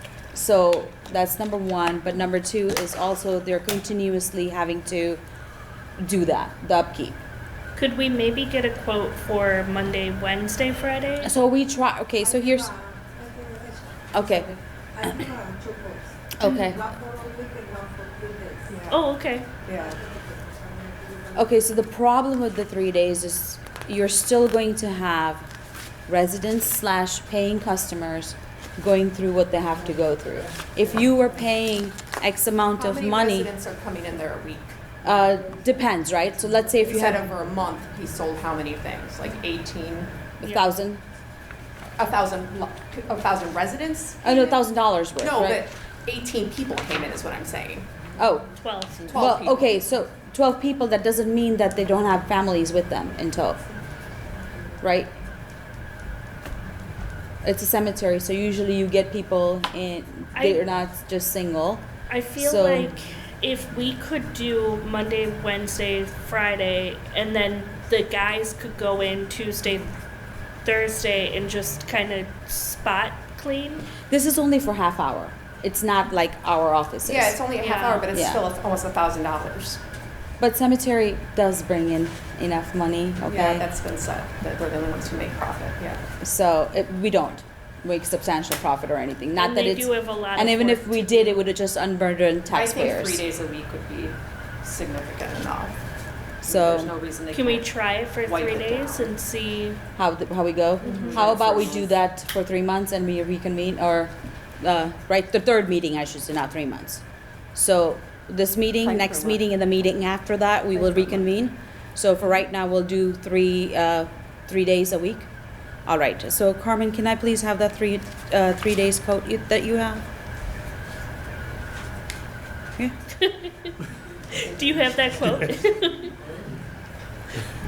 So that's number one. But number two is also they're continuously having to do that, the upkeep. Could we maybe get a quote for Monday, Wednesday, Friday? So we try, okay, so here's, okay, I think I'm two books. okay. One for a week and one for three days. Oh, okay. Yeah. Okay, so the problem with the three days is you're still going to have residents slash paying customers going through what they have to go through. If you were paying X amount How of many money, residents are coming in there a week? uh, depends, right? So let's say if He you said had over a month, he sold how many things? Like 18, a thousand, a thousand, lo- a thousand residents? oh no, thousand dollars worth, No, right? but 18 people came in is what I'm saying. Oh, 12. 12 well, people. okay, so twelve people, that doesn't mean that they don't have families with them in tow, right? It's a cemetery, so usually you get people in, I- they're not just single. I feel So- like if we could do Monday, Wednesday, Friday, and then the guys could go in Tuesday, Thursday, and just kind of spot clean. This is only for half hour. It's not like our offices. Yeah, it's only a half Yeah. hour, but it's Yeah. still a- almost a thousand dollars. but cemetery does bring in enough money. Okay, Yeah, that's been said, that we're the only ones who make profit, yeah. so it, we don't make substantial profit or anything. Not and that they it's. do have a lot and of even work if we to did, do. it would have just unburdened I think taxpayers. three days a week would be significant enough. So- There's no reason they Can we can't. try it for Wipe three it down. days and see? How th- how we go? How about we do that for three months and we reconvene, or uh, right the third meeting I should say, not three months. So this meeting, Like next for what? meeting, and the meeting after that, we will reconvene. So for right now, we'll do three uh, three days a week. All right. So Carmen, can I please have that three uh, three days coat you, that you have? Yeah. Do you have that quote?